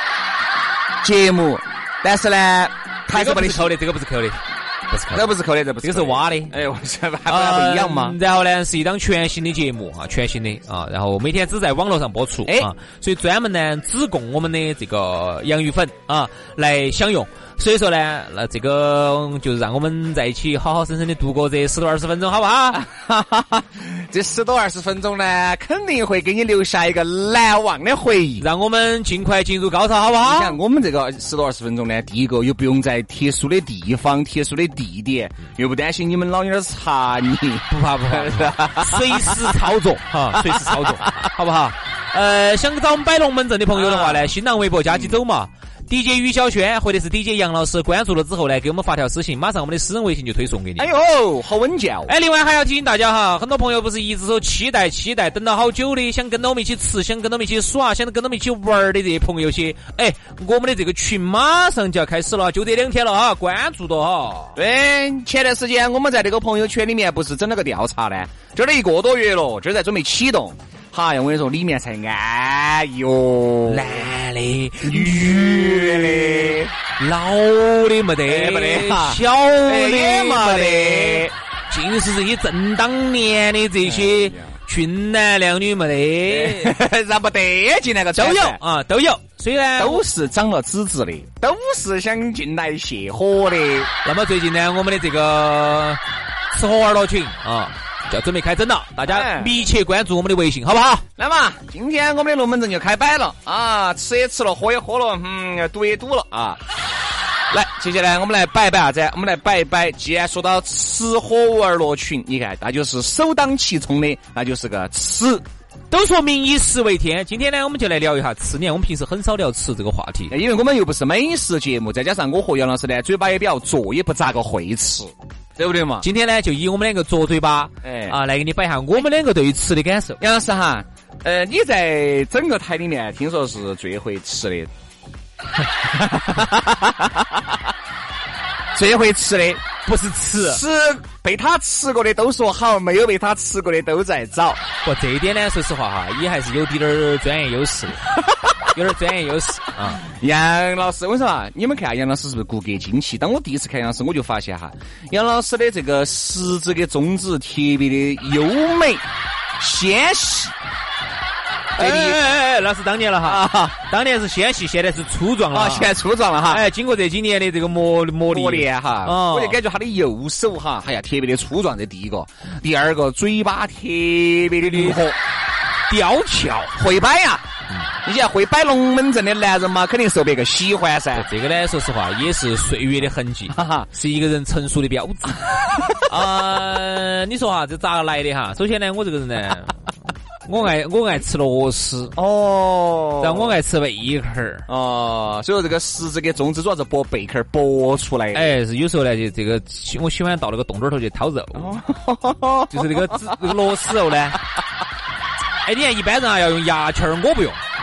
节目，但是呢，还这是个不不得是抠的，这个不是抠的，不是抠这的，不是抠的，这不是这个是抠的。挖的。哎，我这还不不一样嘛 嗯。然后呢，是一档全新的节目啊，全新的啊，然后每天只在网络上播出，哎啊，所以专门呢只供我们的这个洋芋粉啊来享用。所以说呢，那这个嗯就是让我们在一起好好生生的度过这十多二十分钟，好不好？这十多二十分钟呢，肯定会给你留下一个难忘的回忆。让我们尽快进入高潮，好不你好？想，我们这个十多二十分钟呢，第一个又不用在特殊的地方、特殊的地点，又不担心你们老娘儿查你。 不怕不怕不怕，随时操作 哈，随时操作， 好不好？呃，想找我们摆龙门阵的朋友的话呢，新浪微博加起走嘛。DJ 于小轩或者是 DJ 杨老师关注了之后呢，给我们发条私信，马上我们的私人微信就推送给你。哎哎呦，好稳健哦！另外还要提醒大家哈，很多朋友不是一直说期待期待，等到好久的，想跟到我们一起吃，想跟到我们一起耍，想跟到我们一起玩儿的这些朋友些，哎，我们的这个群马上就要开始了，就这两天了哈，关注到哈。对，哎前段时间我们在这个朋友圈里面不是整了个调查呢，这儿都一个多月了，这儿在准备启动。哈呀，我跟你说，里面才安逸哦，男的、女的。老的没得，哎没得哈小的哎没没得得，尽是这些正当年的这些哎俊男靓女没得， 让不得进那个哎都圈子有啊，都有。所以呢，哎都是长了资质的，都是想进来泄火的。那么最近呢，我们的这个吃喝玩乐群啊，要准备开整了，大家哎密切关注我们的微信，好不好？那么今天我们的龙门阵就开摆了啊，吃也吃了，喝也喝了，嗯，赌也赌了啊。来，接下来我们来摆一摆啥子？我们来摆一摆。既然说到吃喝玩乐群，你看，那就是首当其冲的，那就是个吃。都说民以食为天，今天呢，我们就来聊一下吃。你看，我们平时很少聊吃这个话题。因为我们又不是美食节目，再加上我和杨老师呢，嘴巴也比较拙，也不咋个会吃，对不对嘛？今天呢，就以我们两个拙嘴巴，哎啊，来给你摆一下我们两个对于吃的感受。杨老师哈，呃，你在整个台里面听说是最会吃 的，最会吃的，不是吃，吃被他吃过的都说好，没有被他吃过的都在找。不这一点呢，说实话哈，也还是有点儿专业优势 的，有点儿专业优势啊。杨老师，我跟你说啊，你们看啊杨老师是不是骨骼惊奇？当我第一次看杨老师，我就发现哈，杨老师的这个食指跟中指特别的优美纤细。 哎这里哎哎，那是当年了哈，当年是纤细，现在是粗壮了啊，哈。现在粗壮了哈。哎，经过这几年的这个磨磨砺，磨练哈，哦我就感觉他的右手哈，哎呀，特别的粗壮，这第一个，第二个嘴巴特别的灵活，刁俏。会摆呀、你想会摆龙门阵的男人嘛，肯定受别个喜欢噻。这个呢，说实话也是岁月的痕 迹哈哈，是一个人成熟的标 志。呃，你说哈，这咋来的哈？首先呢，我这个人 呢，我爱我爱吃螺丝，哦然后我爱吃贝壳儿。哦，所以说这个食指跟中指主要是剥贝壳儿剥出来的。哎，是有时候呢，就这个喜我喜欢到那个洞洞头去掏肉，就是那个指那个螺丝肉呢。哎，你看一般人啊要用牙签儿，我不用，